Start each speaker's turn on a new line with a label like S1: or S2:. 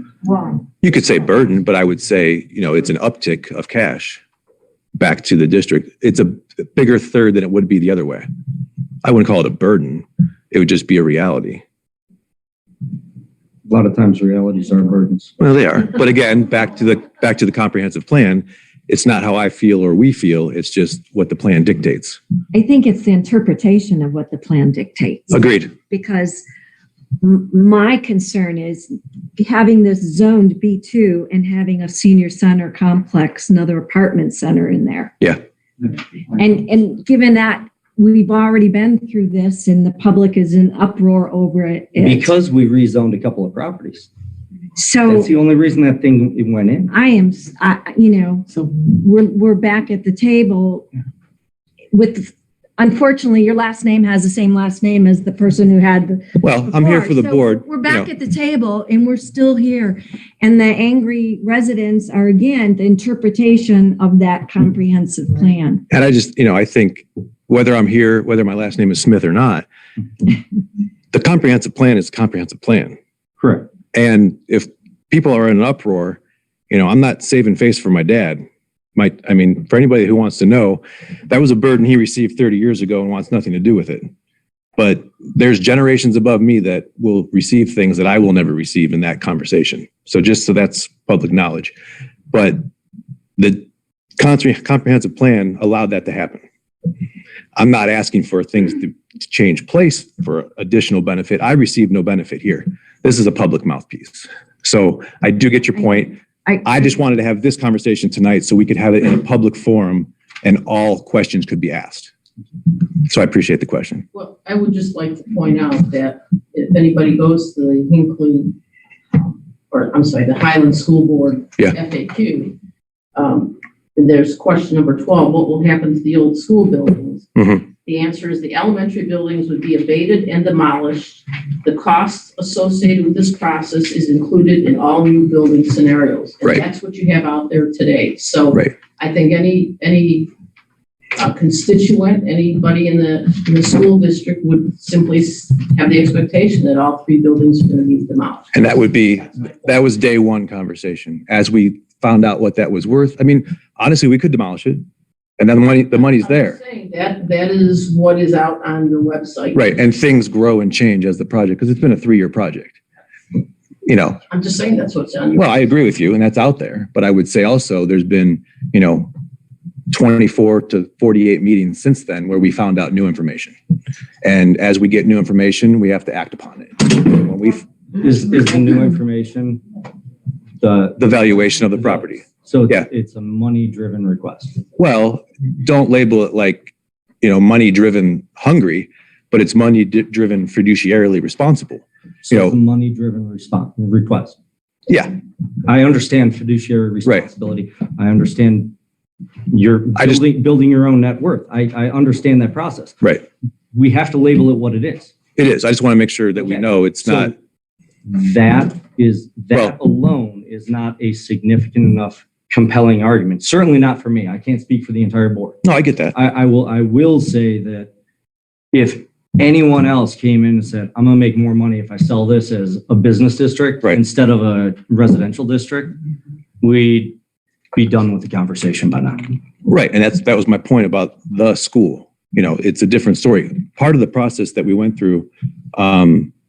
S1: Why?
S2: You could say burden, but I would say, you know, it's an uptick of cash back to the district. It's a bigger third than it would be the other way. I wouldn't call it a burden. It would just be a reality.
S3: A lot of times realities are burdens.
S2: Well, they are. But again, back to the, back to the comprehensive plan, it's not how I feel or we feel. It's just what the plan dictates.
S1: I think it's the interpretation of what the plan dictates.
S2: Agreed.
S1: Because m- my concern is having this zoned B2 and having a senior center complex, another apartment center in there. And, and given that we've already been through this and the public is in uproar over it.
S3: Because we rezoned a couple of properties.
S1: So Oh.
S3: That's the only reason that thing it went in.
S1: I am, s- I- I- you know,
S3: So
S1: we're, we're back at the table with, unfortunately, your last name has the same last name as the person who had the
S2: Well, I'm here for the
S1: So
S2: board.
S1: We're
S2: you
S1: back
S2: know.
S1: at the table and we're still here. And the angry residents are again, the interpretation of that comprehensive plan.
S2: And I just, you know, I think whether I'm here, whether my last name is Smith or not, the comprehensive plan is a comprehensive plan.
S3: Correct.
S2: And if people are in an uproar, you know, I'm not saving face for my dad. My, I mean, for anybody who wants to know, that was a burden he received 30 years ago and wants nothing to do with it. But there's generations above me that will receive things that I will never receive in that conversation. So just so that's public knowledge. But the compre- comprehensive plan allowed that to happen. I'm not asking for things to, to change place for additional benefit. I received no benefit here this is a public mouthpiece. So I do get your point.
S1: I-
S2: I just wanted to have this conversation tonight so we could have it in a public forum and all questions could be asked. So I appreciate the question.
S4: Well, I would just like to point out that if anybody goes to the Hinkley, or I'm sorry, the Highland School Board
S2: Yeah.
S4: FAQ, um, and there's question number 12, what will happen to the old school buildings?
S2: Mhm.
S4: The answer is the elementary buildings would be abated and demolished. The costs associated with this process is included in all new building scenarios.
S2: Right.
S4: And that's what you have out there today. So
S2: Right.
S4: I think any, any uh, constituent, anybody in the, in the school district would simply s- have the expectation that all three buildings are going to be demolished.
S2: And that would be, that was day one conversation. As we found out what that was worth, I mean, honestly, we could demolish it. And then the money, the money's there.
S4: I'm saying That, that is what is out on your website.
S2: Right. And things grow and change as the project, because it's been a three-year project. You know,
S4: I'm just saying that's what's on your.
S2: Well, I agree with you, and that's out there. But I would say also, there's been, you know, 24 to 48 meetings since then where we found out new information. And as we get new information, we have to act upon it. When we,
S3: is, is the new information, the,
S2: the valuation of the property.
S3: so
S2: Yeah.
S3: it's, it's a money-driven request.
S2: Well, don't label it like, you know, money-driven hungry, but it's money-driven fiduciarily responsible.
S3: So it's a
S2: know-
S3: money-driven response, request.
S2: Yeah.
S3: I understand fiduciary responsibility. I understand your
S2: I just-
S3: building, building your own net worth. I, I understand that process.
S2: Right.
S3: We have to label it what it is.
S2: It is. I just want to make sure that we
S3: Okay.
S2: know it's
S3: So
S2: not,
S3: That is, that alone is not a significant enough compelling argument. Certainly not for me. I can't speak for the entire board.
S2: no, I get that.
S3: I, I will, I will say that if anyone else came in and said, I'm gonna make more money if I sell this as a business district
S2: Right.
S3: instead of a residential district, we'd be done with the conversation by now.
S2: Right, and that's, that was my point about the school. You know, it's a different story. Part of the process that we went through, um,